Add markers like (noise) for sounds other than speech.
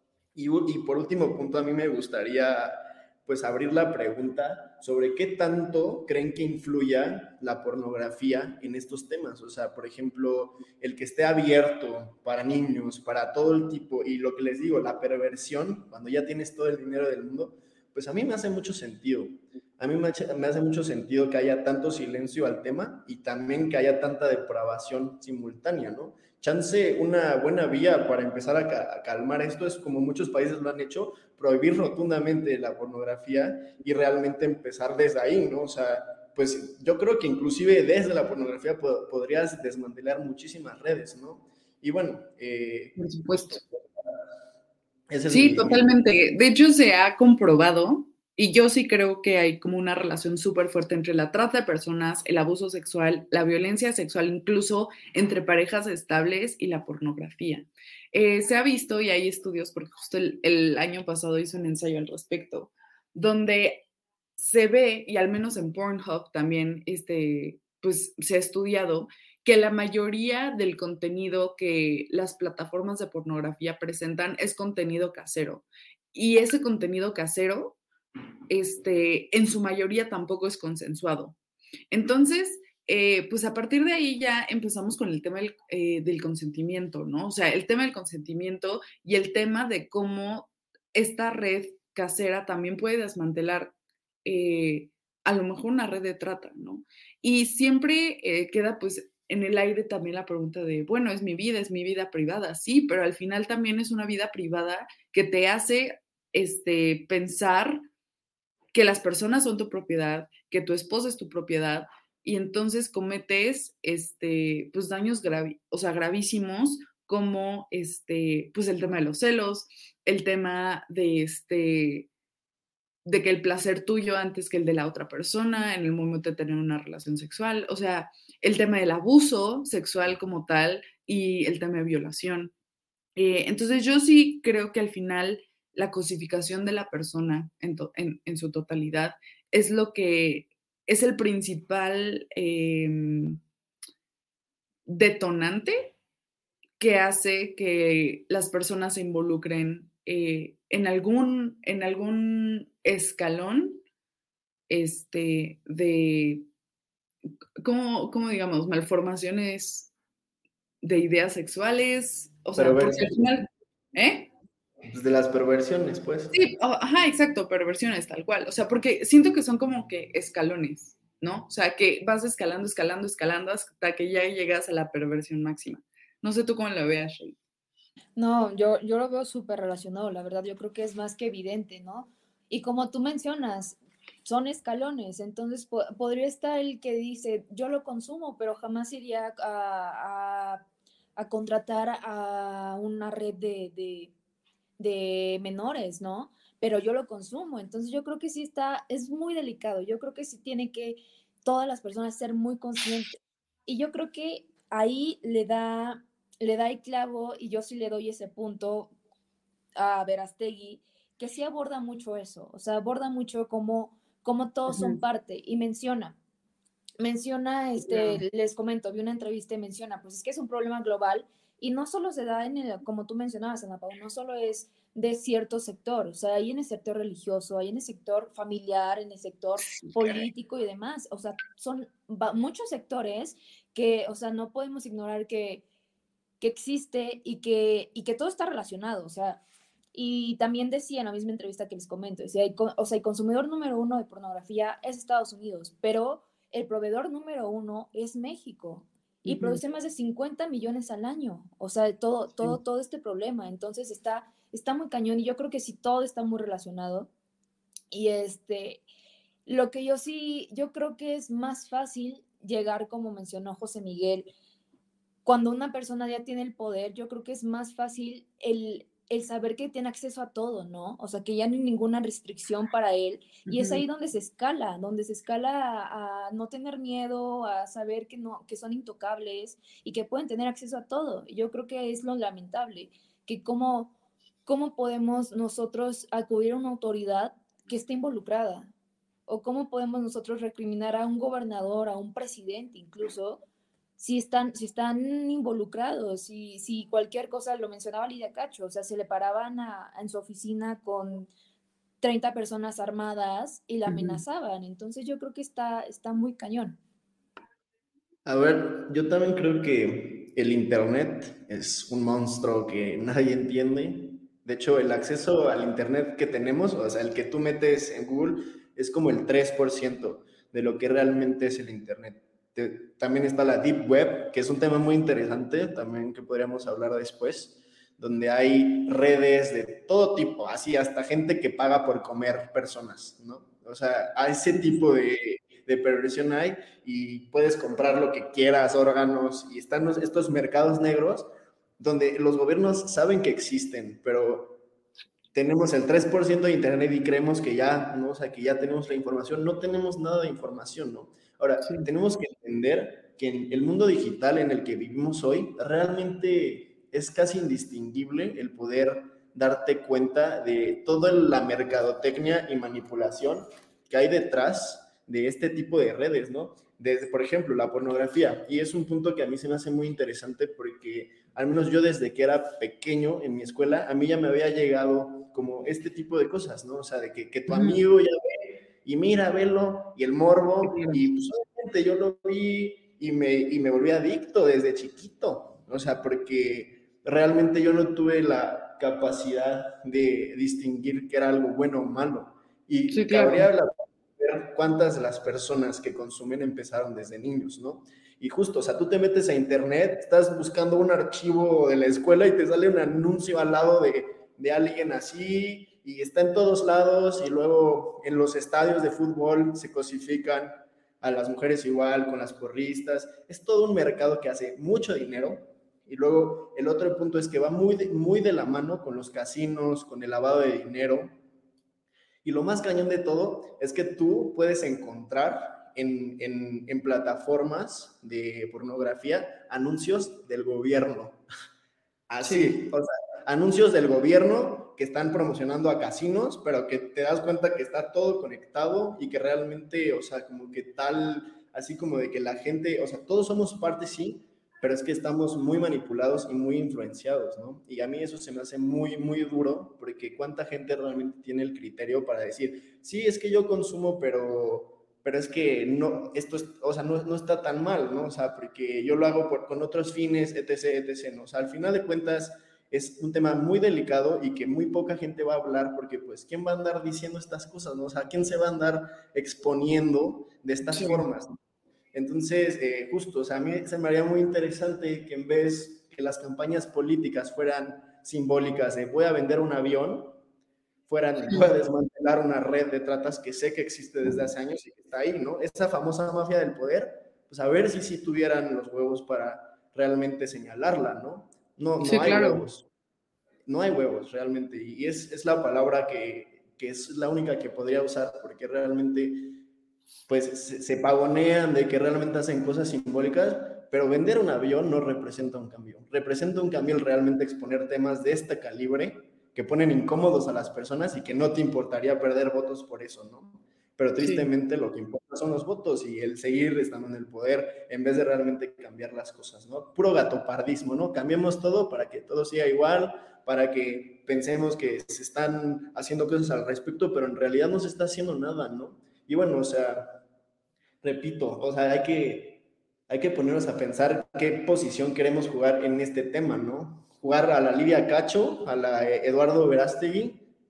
Y, y por último punto, a mí me gustaría pues abrir la pregunta sobre qué tanto creen que influya la pornografía en estos temas. O sea, por ejemplo, el que esté abierto para niños, para todo el tipo, y lo que les digo, la perversión, cuando ya tienes todo el dinero del mundo, pues a mí me hace mucho sentido. A mí me hace mucho sentido que haya tanto silencio al tema y también que haya tanta depravación simultánea, ¿no? Chance, una buena vía para empezar a, calmar esto es como muchos países lo han hecho, prohibir rotundamente la pornografía y realmente empezar desde ahí, ¿no? O sea, pues yo creo que inclusive desde la pornografía podrías desmantelar muchísimas redes, ¿no? Y bueno, eh, por supuesto sí, totalmente. De hecho, se ha comprobado, y yo sí creo que hay como una relación súper fuerte entre la trata de personas, el abuso sexual, la violencia sexual, incluso entre parejas estables y la pornografía. Eh, se ha visto, y hay estudios, porque justo el, el año pasado hice un ensayo al respecto, donde se ve, y al menos en Pornhub también, este, pues se ha estudiado que la mayoría del contenido que las plataformas de pornografía presentan es contenido casero. Y ese contenido casero, este, en su mayoría tampoco es consensuado. Entonces, eh, pues a partir de ahí ya empezamos con el tema del, eh, del, consentimiento, ¿no? O sea, el tema del consentimiento y el tema de cómo esta red casera también puede desmantelar eh, a lo mejor una red de trata, ¿no? Y siempre queda pues en el aire también la pregunta de, bueno, es mi vida, es mi vida privada, sí, pero al final también es una vida privada que te hace este, pensar que las personas son tu propiedad, que tu esposa es tu propiedad, y entonces cometes este, pues daños o sea, gravísimos como este, pues el tema de los celos, el tema de este, de que el placer tuyo antes que el de la otra persona en el momento de tener una relación sexual, o sea, el tema del abuso sexual como tal y el tema de violación. Eh, entonces yo sí creo que al final la cosificación de la persona en, su totalidad es lo que es el principal em, detonante que hace que las personas se involucren eh, en, algún, en algún escalón este, de, ¿cómo, ¿cómo, digamos? Malformaciones de ideas sexuales. O sea, porque al final, ¿eh? Pues de las perversiones, pues. Sí, ajá, exacto, perversiones, tal cual. O sea, porque siento que son como que escalones, ¿no? O sea, que vas escalando, escalando, escalando hasta que ya llegas a la perversión máxima. No sé tú cómo la veas, Shay. No, yo, yo lo veo súper relacionado, la verdad, yo creo que es más que evidente, ¿no? Y como tú mencionas, son escalones, entonces podría estar el que dice, yo lo consumo, pero jamás iría a, contratar a una red de, de, menores, ¿no? Pero yo lo consumo, entonces yo creo que sí está, es muy delicado, yo creo que sí tiene que todas las personas ser muy conscientes. Y yo creo que ahí le da, le da el clavo y yo sí le doy ese punto a Verastegui, que sí aborda mucho eso, o sea, aborda mucho cómo, cómo todos son parte y menciona, menciona, este, les comento, vi una entrevista y menciona, pues es que es un problema global y no solo se da en el, como tú mencionabas, Ana Paula, no solo es de cierto sector, o sea, hay en el sector religioso, hay en el sector familiar, en el sector político y demás, o sea, son muchos sectores que, o sea, no podemos ignorar que, que existe y que, y que todo está relacionado, o sea, y también decía en la misma entrevista que les comento, decía, o sea, el consumidor número uno de pornografía es Estados Unidos, pero el proveedor número uno es México y produce más de 50 millones al año. O sea, todo, todo, todo este problema. Entonces está, está muy cañón y yo creo que sí todo está muy relacionado. Y este, Lo que yo sí, yo creo que es más fácil llegar, como mencionó José Miguel, cuando una persona ya tiene el poder, yo creo que es más fácil el, el saber que tiene acceso a todo, ¿no? O sea, que ya no hay ninguna restricción para él. Y es ahí donde se escala, donde se escala a, no tener miedo, a saber que, no, que son intocables y que pueden tener acceso a todo. Yo creo que es lo lamentable, que cómo, cómo podemos nosotros acudir a una autoridad que esté involucrada. O cómo podemos nosotros recriminar a un gobernador, a un presidente incluso, si están, si están involucrados, si, si cualquier cosa, lo mencionaba Lidia Cacho, o sea, se le paraban en su oficina con 30 personas armadas y la amenazaban. Entonces yo creo que está, está muy cañón. A ver, yo también creo que el Internet es un monstruo que (laughs) nadie entiende. De hecho, el acceso al Internet que tenemos, o sea, el que tú metes en Google, es como el 3% de lo que realmente es el Internet también está la Deep Web, que es un tema muy interesante, también que podríamos hablar después, donde hay redes de todo tipo, así hasta gente que paga por comer personas, ¿no? O sea, a ese tipo de, de perversión hay y puedes comprar lo que quieras, órganos, y están estos mercados negros donde los gobiernos saben que existen, pero tenemos el 3% de internet y creemos que ya, ¿no? O sea, que ya tenemos la información, no tenemos nada de información, ¿no? Ahora, tenemos que entender que en el mundo digital en el que vivimos hoy, realmente es casi indistinguible el poder darte cuenta de toda la mercadotecnia y manipulación que hay detrás de este tipo de redes, ¿no? Desde, por ejemplo, la pornografía. Y es un punto que a mí se me hace muy interesante porque, al menos yo desde que era pequeño en mi escuela, a mí ya me había llegado como este tipo de cosas, ¿no? O sea, de que, que tu amigo ya y mira, velo, y el morbo, y pues obviamente yo lo vi y me, y me volví adicto desde chiquito, o sea, porque realmente yo no tuve la capacidad de distinguir que era algo bueno o malo. Y sí, claro. ver cuántas de las personas que consumen empezaron desde niños, ¿no? Y justo, o sea, tú te metes a internet, estás buscando un archivo de la escuela y te sale un anuncio al lado de, de alguien así, y está en todos lados y luego en los estadios de fútbol se cosifican a las mujeres igual con las porristas. Es todo un mercado que hace mucho dinero y luego el otro punto es que va muy de, muy de la mano con los casinos, con el lavado de dinero. Y lo más cañón de todo es que tú puedes encontrar en, en, en plataformas de pornografía anuncios del gobierno. (laughs) Así, o sea, anuncios del gobierno están promocionando a casinos, pero que te das cuenta que está todo conectado y que realmente, o sea, como que tal, así como de que la gente, o sea, todos somos parte, sí, pero es que estamos muy manipulados y muy influenciados, ¿no? Y a mí eso se me hace muy, muy duro, porque cuánta gente realmente tiene el criterio para decir, sí, es que yo consumo, pero, pero es que no, esto es, o sea, no, no está tan mal, ¿no? O sea, porque yo lo hago por, con otros fines, etc., etc., ¿no? O sea, al final de cuentas, es un tema muy delicado y que muy poca gente va a hablar porque pues quién va a andar diciendo estas cosas, ¿no? O sea, quién se va a andar exponiendo de estas formas. Entonces, eh, justo, o sea, a mí se me haría muy interesante que en vez que las campañas políticas fueran simbólicas de voy a vender un avión, fueran voy a desmantelar una red de tratas que sé que existe desde hace años y que está ahí, ¿no? Esa famosa mafia del poder, pues a ver si sí tuvieran los huevos para realmente señalarla, ¿no? No, no hay huevos. No hay huevos realmente. Y es, es la palabra que, que, es la única que podría usar porque realmente pues se, se, pagonean de que realmente hacen cosas simbólicas, pero vender un avión no representa un cambio. Representa un cambio el realmente exponer temas de este calibre que ponen incómodos a las personas y que no te importaría perder votos por eso, ¿no? Pero tristemente lo que importa son los votos y el seguir estando en el poder en vez de realmente cambiar las cosas, ¿no? Puro gatopardismo, ¿no? Cambiemos todo para que todo siga igual, para que pensemos que se están haciendo cosas al respecto, pero en realidad no se está haciendo nada, ¿no? Y bueno, o sea, repito, o sea, hay que, hay que ponernos a pensar qué posición queremos jugar en este tema, ¿no? Jugar a la Lidia Cacho, a la Eduardo Verástegui,